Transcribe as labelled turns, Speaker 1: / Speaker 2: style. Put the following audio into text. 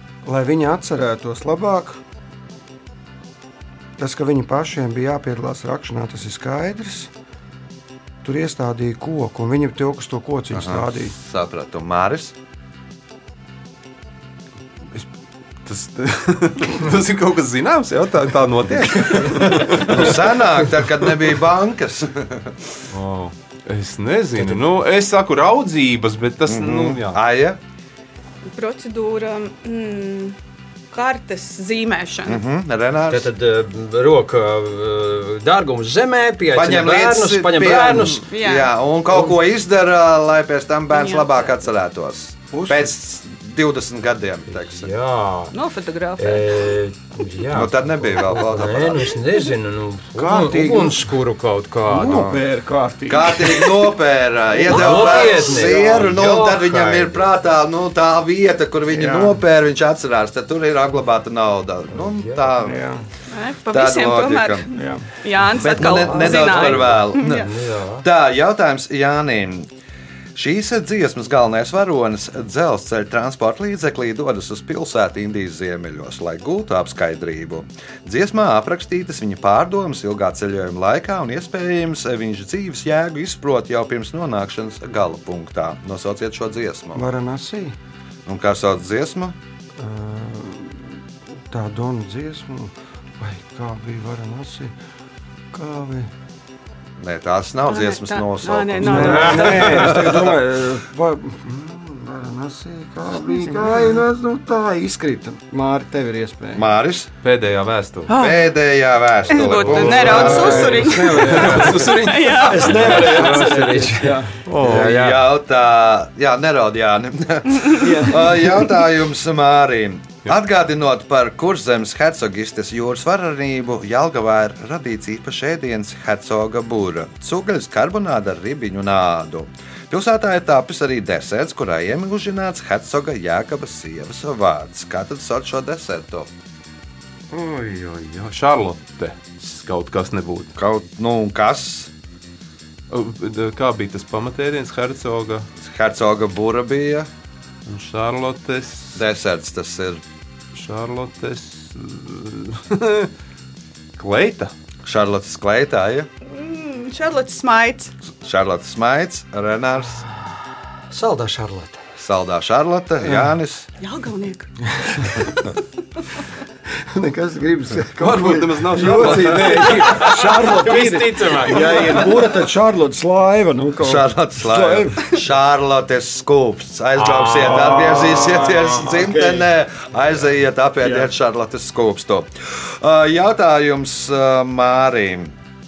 Speaker 1: lai viņi atcerētos labāk, tas, ka viņiem pašiem bija jāpiedalās rakšanā, tas ir skaidrs. Tur iestādīja koku, un viņi to, kas to kociņu stādīja.
Speaker 2: Sapratu, Māris.
Speaker 3: Tas, tas ir kaut kas zināms, jau tā, tā notiek.
Speaker 2: Nu, senāk, tad, kad nebija bankas.
Speaker 3: Oh, es nezinu, nu, es saku raudzības, bet tas mm -hmm. nu, jā.
Speaker 2: Aija.
Speaker 4: Procedūra. Mm, kartes zīmēšana. Mm.
Speaker 2: Hm, Renārs.
Speaker 5: Tad uh, roka uh, dārgums zemē, pieņem bērnus, paņem bērnus.
Speaker 4: Jā.
Speaker 2: Jā, un kaut ko izdara, lai pēc tam bērns
Speaker 4: Jā.
Speaker 2: labāk atcerētos.
Speaker 1: Uz-
Speaker 2: Pēc 20 gadiem. teiksim.
Speaker 5: Jā,
Speaker 4: Nofotografēt.
Speaker 5: e, jā.
Speaker 2: Nu, tad nebija vēl
Speaker 5: Nē, nu
Speaker 2: fotoaparāta.
Speaker 5: es nezinu, nu,
Speaker 1: Kārtīgi.
Speaker 5: ugunskura kaut kādu.
Speaker 1: Nopēra kārtīgi.
Speaker 2: Kārtīgi nopēra, iedeva sieru, nu, un tad viņam ir prātā nu, tā vieta, kur viņi
Speaker 1: Jā.
Speaker 2: nopēra, viņš atcerās, tad tur ir apglabāta nauda. Nu, tā,
Speaker 1: Jā,
Speaker 4: Ne, Pa
Speaker 2: tāda
Speaker 4: visiem tomēr
Speaker 1: jā.
Speaker 4: Jānis
Speaker 2: Bet nu,
Speaker 4: atkal
Speaker 2: ne, nedaudz par vēlu.
Speaker 4: Jā.
Speaker 5: Jā.
Speaker 2: Tā, jautājums Jānim. Šīs dziesmas galvenais varonis dzelzceļa transporta līdzeklī dodas uz pilsētu Indijas ziemeļos, lai gūtu apskaidrību. Dziesmā aprakstītas viņa pārdomas ilgā ceļojuma laikā, un iespējams viņš dzīves jēgu izprot jau pirms nonākšanas gala punktā. Nosauciet šo dziesmu.
Speaker 1: Varanasī.
Speaker 2: Un kā sauc dziesmu?
Speaker 1: Tā donu dziesmu. Vai kā bija varanasī? Kā bija?
Speaker 2: Nē, tās nav dziesmas
Speaker 4: tā-
Speaker 2: nosaukums.
Speaker 4: nē,
Speaker 1: Nē, nē, es domāju, vai... Nu, tā izkrita. Māri, tev ir iespēja.
Speaker 2: Māris,
Speaker 3: Pēdējā vēsture.
Speaker 2: pēdējā
Speaker 4: Es
Speaker 2: vēstule.
Speaker 4: būtu
Speaker 2: Punkts
Speaker 4: neraudzis
Speaker 2: Mārim.
Speaker 4: uzsuriņu. Jā,
Speaker 1: Es nevarēju atcerēties. Jā.
Speaker 2: Jā, jautā, jā, neraud Jāni. Jautājums Mārim. Atgādinot par kurzemes hercogistes jūras varenību, Jālgavā ir radīts īpašs ēdiens hercoga būra - cūgaļas karbonāda ar ribiņu nādu. Pilsētā ir tapis arī deserts, kurā iemūžināts hercoga Jēkabas sievas vārds. Kā tad sauc šo desertu?
Speaker 3: Oi, oi, oi, Šarlote. Kaut kas nebūtu.
Speaker 2: Kaut nu, kas?
Speaker 3: Kā bija tas pamatēdiens? Hercoga
Speaker 2: Hercoga būra bija
Speaker 3: un Šarlotes.
Speaker 2: deserts. Tas ir
Speaker 3: Šarlotes. Kleita.
Speaker 2: Šarlotas Kleitāja,
Speaker 4: Šarlots Smaits.
Speaker 2: Šarlotas Smaits, Renārs,
Speaker 5: Saldā Šarlote.
Speaker 2: Saldā Šarlota, Jānis.
Speaker 4: Jāgalnieks.
Speaker 1: Nekas gribas.
Speaker 3: Varbūt nemaz nav
Speaker 1: Jocīgi, ir.
Speaker 3: Visticamāk.
Speaker 1: Ja ir būra, tad Šarlote slaiva. Nu, kaut-
Speaker 2: Šarlotas Laiva. Šarlotes skūpsts. Aizbrauksiet, atgriezīsieties dzimtenē, aiziet, apietiet Šarlotes skūpstu. Uh, Jautājums uh, Mārim.